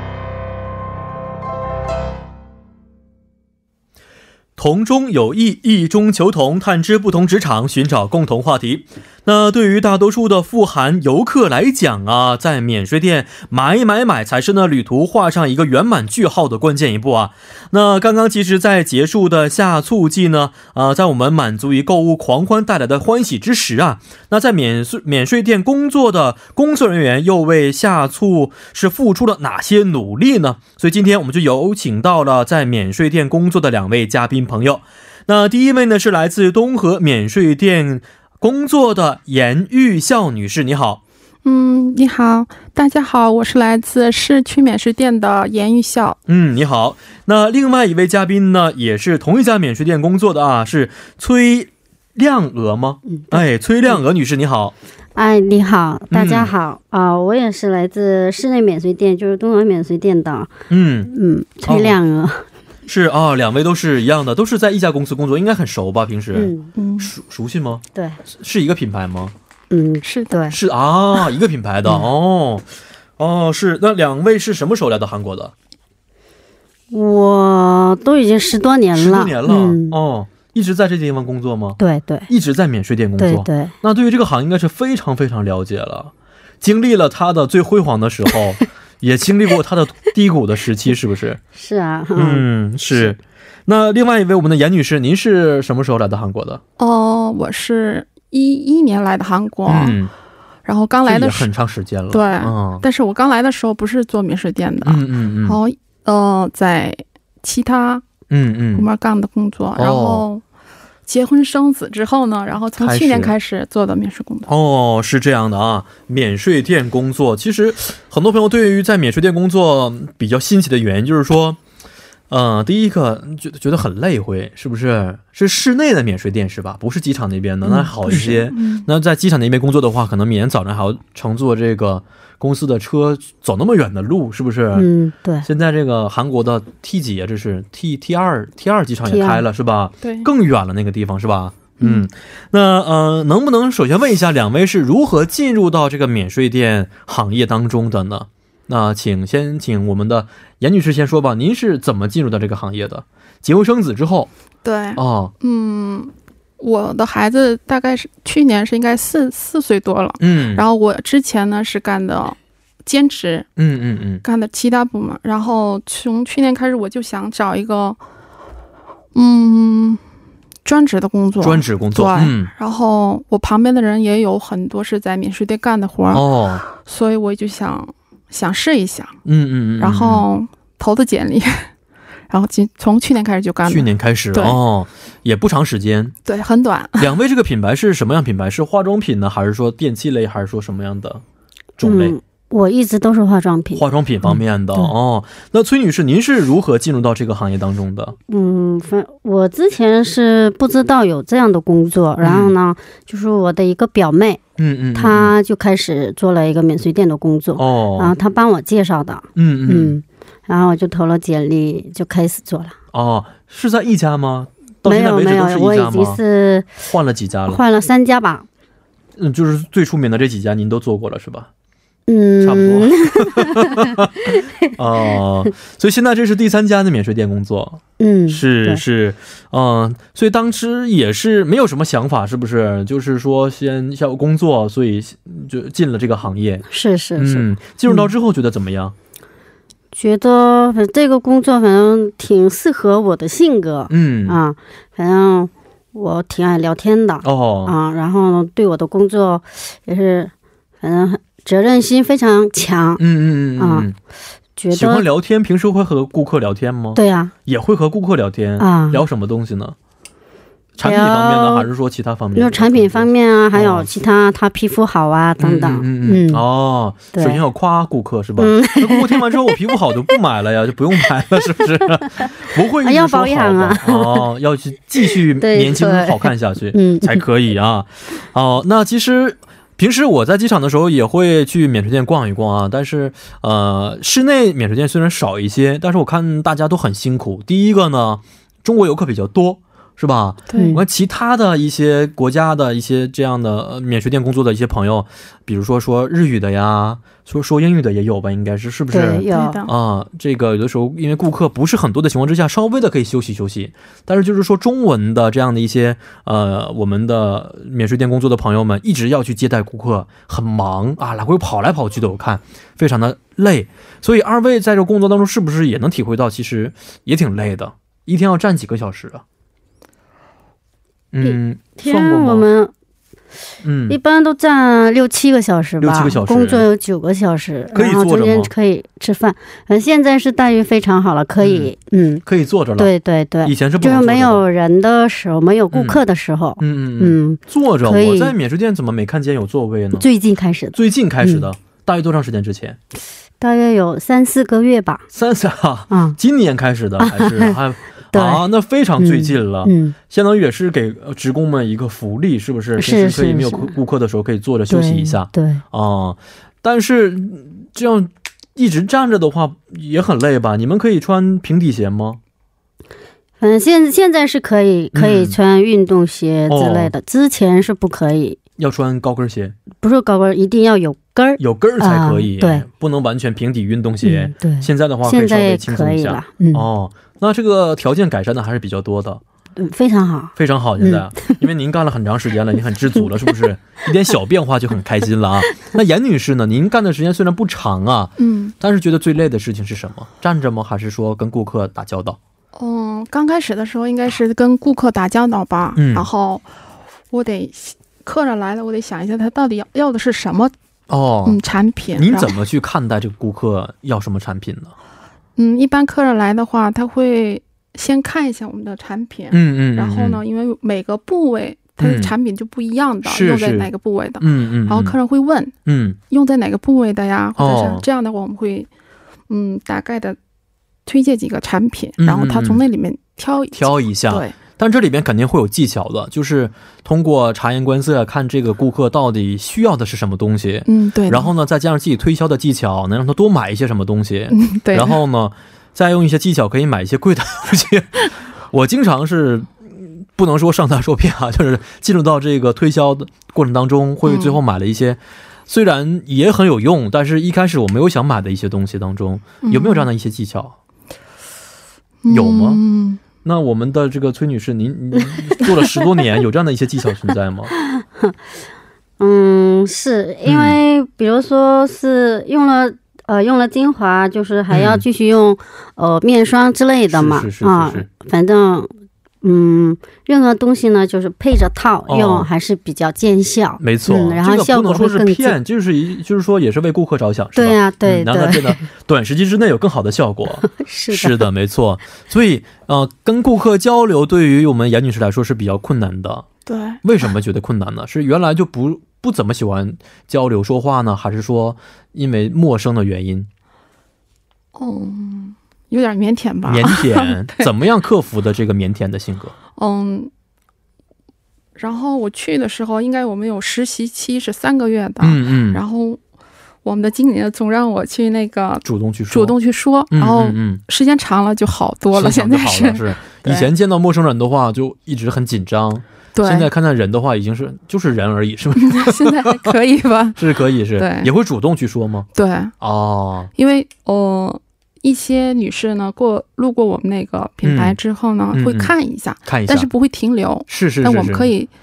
同中有异，异中求同，探知不同职场，寻找共同话题。那对于大多数的富含游客来讲啊，在免税店买买买才是呢旅途画上一个圆满句号的关键一步啊。那刚刚其实，在结束的夏促季呢，啊，在我们满足于购物狂欢带来的欢喜之时啊，那在免税免税店工作的工作人员又为夏促是付出了哪些努力呢？所以今天我们就有请到了在免税店工作的两位嘉宾朋友。那第一位呢是来自东河免税店工作的严玉笑女士，你好。嗯，你好，大家好，我是来自市区免税店的严玉笑。嗯，你好。那另外一位嘉宾呢，也是同一家免税店工作的啊，是崔亮娥吗？嗯哎，崔亮娥女士，你好。哎，你好，大家嗯好啊、我也是来自室内免税店，就是东阳免税店的，嗯，嗯，崔亮娥，是啊，两位都是一样的，都是在一家公司工作，应该很熟吧？平时、嗯，嗯，熟熟悉吗？对，是是一个品牌吗？嗯，是的，对，嗯是啊，一个品牌的哦。哦，是那两位是什么时候来到韩国的？我都已经十多年了，十多年了、嗯，哦，一直在这地方工作吗？对对一直在免税店工作。对对，那对于这个行业应该是非常非常了解了，经历了它的最辉煌的时候，也经历过它的低谷的时期，是不是？是啊，嗯，嗯，是。那另外一位我们的严女士，您是什么时候来到韩国的？哦，我是一一年来的韩国，嗯，然后刚来这的也时很长时间了。对嗯但是我刚来的时候不是做免税店的，嗯嗯然嗯后呃，在其他嗯部嗯，门干的工作，然后结婚生子之后呢，然后从开始去年开始做的免税工作。哦，是这样的啊。免税店工作，其实很多朋友对于在免税店工作比较新奇的原因，就是说。嗯，第一个觉得觉得很累会，是不是？是室内的免税店是吧？不是机场那边的，那还好一些。嗯，那在机场那边工作的话，可能每天早上还要乘坐这个公司的车走那么远的路，是不是？嗯，对，现在这个韩国的 T 几啊，这是 T T 二 T 二机场也 T2 开了，是吧？对，更远了那个地方是吧？嗯，那呃，能不能首先问一下两位是如何进入到这个免税店行业当中的呢？那请先请我们的严女士先说吧，您是怎么进入到这个行业的？结婚生子之后对，哦，嗯，我的孩子大概是去年是应该四四岁多了。嗯，然后后我之前呢是干的兼职，嗯嗯嗯干的其他部门。然后从去年开始，我就想找一个，嗯，专职的工作。专。职工作，对嗯，然后我旁边的人也有很多是在免税店干的活儿，哦，所以我就想想试一下，嗯嗯嗯，然后投的简历， 然后今从去年开始就干嗯了，去年开始对哦，也不长时 间。对很短，两位这个品牌是什么样品牌？是化妆品呢，还是说电器类，还是说什么样的种类？嗯，我一直都是化妆品，化妆品方面的、嗯对哦。那崔女士，您是如何进入到这个行业当中的？嗯，反我之前是不知道有这样的工作，然后呢，就是我的一个表妹，嗯嗯，她就开始做了一个免税店的工作，然后哦，她帮我介绍的，嗯嗯嗯，然后我就投了简历，就开始做了。哦，是在一家吗？到没现在有为没止有都，是我一已家经吗？是换了几家了？换了三家吧。嗯，就是最出名的这几家您都做过了是 吧？嗯，差不多。哦，所以现在这是第三家的免税店工作， 嗯，是对是，嗯，所以当时也是没有什么想法，是不是？就是说先要工作，所以就进了这个行业。是是是，嗯，进入到之后觉得怎么样？觉得反这个工作反正挺适合我的性格、嗯，啊，反正我挺爱聊天的、哦，啊，然后对我的工作也是，反正很责任心非常强，嗯嗯嗯嗯啊嗯。觉喜欢得聊天，平时会和顾客聊天吗？对呀也会和顾客聊天，啊，嗯聊什么东西呢？产品方面呢，聊还是说其他方面？有产品方面啊，还哦有其他他皮肤好啊等等，嗯嗯嗯。哦，首对先要夸顾客是吧？嗯那顾客听完之后，我皮肤好就不买了呀， 就不用买了，是不 是？不会一直说好吧啊要保养啊哦，要去继续 对年轻 对好看下去嗯才可以啊。哦，那其实。平时我在机场的时候也会去免税店逛一逛啊，但是呃，室内免税店虽然少一些，但是我看大家都很辛苦。第一个呢，中国游客比较多，是吧？对我，看其他的一些国家的一些这样的呃免税店工作的一些朋友，比如说说日语的呀，说说英语的也有吧，应该是是不对，是？有对，哦的，啊，这个有的时候因为顾客不是很多的情况之下，稍微的可以休息休息。但是就是说中文的这样的一些呃，我们的免税店工作的朋友们一直要去接待顾客，很忙啊，来回跑来跑去的，我看非常的累。所以二位在这工作当中是不是也能体会到，其实也挺累的，一天要站几个小时啊？嗯，算过天，吗我们嗯一，般都站六七个小时吧，六七个小时工作有九个小时，可以然后坐着中间吗可以吃饭。嗯，现在是待遇非常好了，可以，嗯，可以坐着了。，对对对以，前是不就能坐是着没的有人的时候，没有顾嗯客的时候，嗯嗯嗯，嗯，坐着。可以我在免税店怎么没看见有座位呢？最近开始的，最近开嗯始的，大约多长时间之前？大约有三四个月吧，三三啊， 啊，今年开始 的还是还对啊？那非常最近了，嗯，相当于也是给呃职工们一个福利，是不是？是平时可以是没有是顾顾客的时候可以坐着休息一下对，对啊。但是嗯这样一直站着的话也很累吧？你们可以穿平底鞋吗？反正呃现现在是可以可以嗯哦穿运动鞋之类的，之前是不可以，要穿高跟鞋，不是高跟儿一定要有跟儿，有跟儿才可以，啊对，不能完全平底运动鞋。嗯，对，现在的话可以现稍在微也轻可松一以下了。，嗯，哦，那这个条件改善的还是比较多的，嗯非常好，非常好。现在， 因为您干了很长时间了，已经很知足了，是不 是？一点小变化就很开心了 啊。那严女士呢？您干的时间虽然不长啊，嗯但是觉得最累的事情是什么？站着吗？还是说跟顾客打交道？嗯，刚开始的时候应该是跟顾客打交道吧，嗯然后我得客人来了，我得想一下他到底要要的是什么哦，嗯产品，您然后怎么去看待这个顾客要什么产品呢？嗯，一般客人来的话，他会先看一下我们的产品，嗯嗯，嗯然后呢，？因为每个部位它嗯的产品就不一样的，是用在是哪个部位的，嗯嗯，然后客人，人会问嗯用在哪个部位的呀，或者哦是这样的话，我们会嗯大概的推荐几个产品，嗯然后他嗯从嗯那里面挑一挑一下，对，但这里边肯定会有技巧的，就是通过察言观色，看这个顾客到底需要的是什么东西。嗯对的，然后呢，再加上自己推销的技巧，能让他多买一些什么东西。嗯对的，然后呢，再用一些技巧可以买一些贵的东西。 我经常是嗯不能说上当受骗啊，就是进入到这个推销的过程当中，会嗯最后买了一些、虽然也很有用，但是一开始我没有想买的一些东西当中，有没有这样的一些技巧？嗯有吗嗯，那我们的这个崔女士，您您做了十多年，有这样的一些技巧存在吗？嗯，是因为比如说是用了。呃，用了精华，就是还要嗯继续用、呃面霜之类的嘛是是是啊是是，反正嗯，任何东西呢，就是配着套哦用还是比较见效。没错，嗯然后这个效不果能说会是更骗，就是一就是说也是为顾客着想，是吧？对呀、对嗯让它 对，变得短时间之内有更好的效果。是的，的，没错。所以，呃，跟顾客交流对于我们严女士来说是比较困难的。对，为什么觉得困难呢？是原来就不不怎么喜欢交流说话呢，还是说因为陌生的原因嗯，有点腼腆吧，腼 腆？怎么样克服的这个腼腆的性格？嗯。然后我去的时候，应该我们有实习期是三个月的，嗯嗯，然后我们的经理呢总让我去那个主动去说，主动去说，嗯，然后嗯嗯，时间长了就好多了。心想现在就好是了是。对以前见到陌生人的话，就一直很紧张。对，现在看看人的话，已经是就是人而已，是不是？？现在还可以吧 是可以是对，也会主动去说吗？对，哦，因为呃，一些女士呢过路过我们那个品牌嗯之后呢，嗯会嗯看一下，看一下，但是不会停留。是是是，但我们是可以